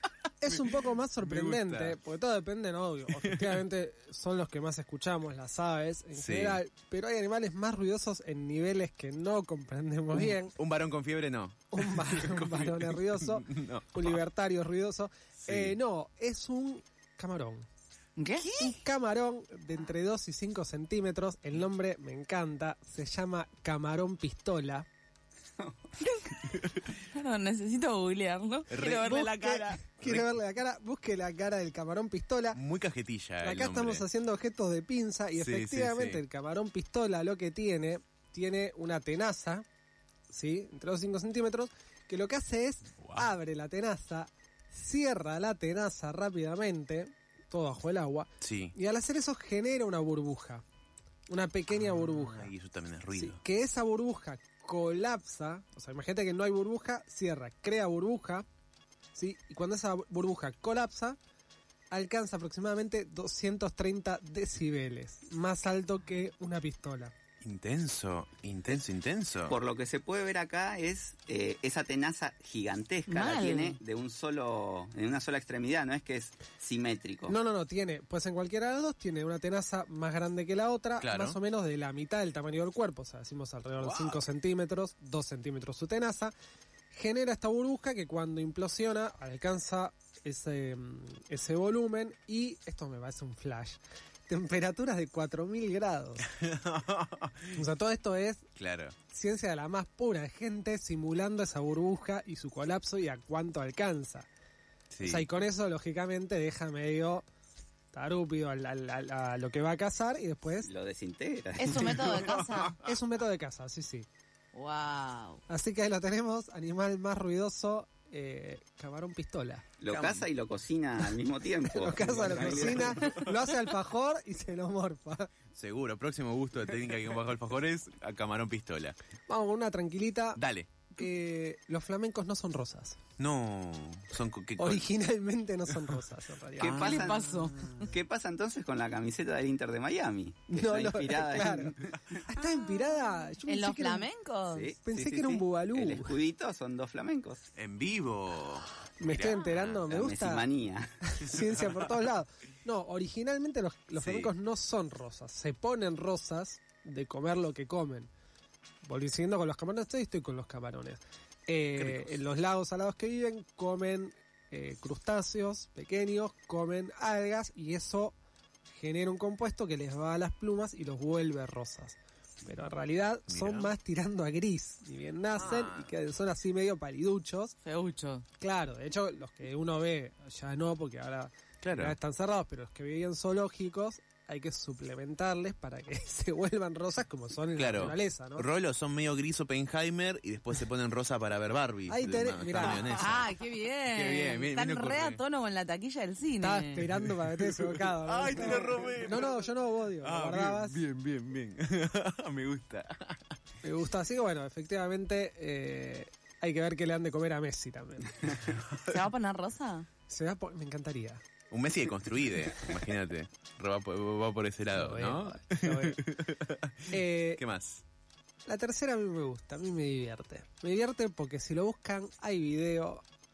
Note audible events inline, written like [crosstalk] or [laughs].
Es un poco más Me sorprendente, gusta. porque todo depende, ¿no? Obvio, Efectivamente son los que más escuchamos, las aves en Sí. general, pero hay animales más ruidosos en niveles que no comprendemos Pues [laughs] bien. Un varón con fiebre, no. Un, [laughs] varón- un varón es ruidoso, No. un libertario es ruidoso. Sí. Eh, no, es un camarón. ¿Qué? Un camarón de entre 2 y 5 centímetros, el nombre me encanta, se llama camarón pistola. Perdón, necesito googlearlo. Quiero verle la Busque- cara. Quiere verle la cara, busque la cara del camarón pistola. Muy cajetilla. el Acá estamos nombre. haciendo objetos de pinza y Sí, sí, efectivamente sí. el camarón pistola lo que tiene, tiene una tenaza, ¿sí? Entre los 5 centímetros, que lo que hace es Guau. abre la tenaza, cierra la tenaza rápidamente, todo bajo el agua, Sí. y al hacer eso genera una burbuja. una Ah, pequeña burbuja. Y eso también es Sí, ruido. que esa burbuja colapsa, o sea, imagínate que no hay burbuja, cierra, crea burbuja, ¿sí? Y cuando esa burbuja colapsa, alcanza aproximadamente 230 decibeles, más alto que una pistola. Intenso, intenso, intenso. Por lo que se puede ver acá es eh, esa tenaza gigantesca la Mal. tiene de un solo, de una sola extremidad, no es que es simétrico. No, no, no, tiene, pues en cualquiera de las dos, tiene una tenaza más grande que la otra, Claro. más o menos de la mitad del tamaño del cuerpo, o sea, decimos alrededor de 5 centímetros, 2 centímetros su tenaza, genera esta burbuja que cuando implosiona alcanza ese, mm, ese volumen y, esto me parece un flash, temperaturas de 4000 grados. o sea, todo esto es [laughs] Claro. ciencia de la más pura, gente simulando esa burbuja y su colapso y a cuánto alcanza. Sí. O sea, y con eso, lógicamente, deja medio tarúpido al- al- al- a lo que va a cazar y después Lo desintegra. ¿Es un método de [laughs] casa? es un método de caza, sí, sí. ¡Wow! Así que ahí lo tenemos, animal más ruidoso, eh, camarón pistola. Lo caza y lo cocina al mismo tiempo. [laughs] Lo caza, lo cocina, [laughs] lo hace al fajor y se lo morfa. Seguro, próximo gusto de técnica que bajo alfajores a camarón pistola. Vamos con una tranquilita. Dale. eh, los flamencos no son rosas. No, son co- que- co- Originalmente no son rosas, en realidad. ¿Qué Ah. ¿Qué pasa? le pasó? ¿Qué pasa entonces con la camiseta del Inter de Miami? Que está No, no, inspirada claro. en- Ah, Está inspirada. Yo ¿En pensé los que era un- flamencos? Sí, Pensé sí, que sí, era un sí. bubalú. El escudito son dos flamencos. en vivo. Me estoy Mirá, enterando, me la gusta. mesimanía. ciencia por todos lados. No, originalmente los, los Sí. flamencos no son rosas, se ponen rosas de comer lo que comen. Volví siguiendo con los camarones, estoy, estoy con los camarones. Eh, Qué ricos. en los lagos salados que viven comen eh, crustáceos pequeños, comen algas y eso genera un compuesto que les va a las plumas y los vuelve rosas. Pero en realidad son Mirá. más tirando a gris, y bien nacen Ah. y que son así medio paliduchos. Feucho. Claro, de hecho los que uno ve ya no, porque ahora ya Claro. están cerrados, pero los que vivían zoológicos hay que suplementarles para que [laughs] se vuelvan rosas como son en Claro. la naturaleza, ¿no? Rolo son medio gris Oppenheimer y después se ponen rosa para ver Barbie. Ahí tenés- Están mirá. medio en esa. ¡Ah, qué bien! Qué bien, bien, Están bien re ocurre. a tono con la taquilla del cine. Estaba esperando [laughs] para meter ese bocado. ¿no? eh. Ay, te lo robé. No, no, yo no vos, digo, Ah, lo guardabas. bien, bien, bien, [laughs] bien. Me gusta. Me gusta así, bueno, efectivamente eh, hay que ver qué le han de comer a Messi también. ¿Se va a poner rosa? Se va por- me encantaría. Un Messi deconstruido, imagínate. Va por, va por ese lado, ¿no? Lo [laughs] veo. Eh, ¿Qué más? La tercera a mí me gusta, a mí me divierte. Me divierte porque si lo buscan hay video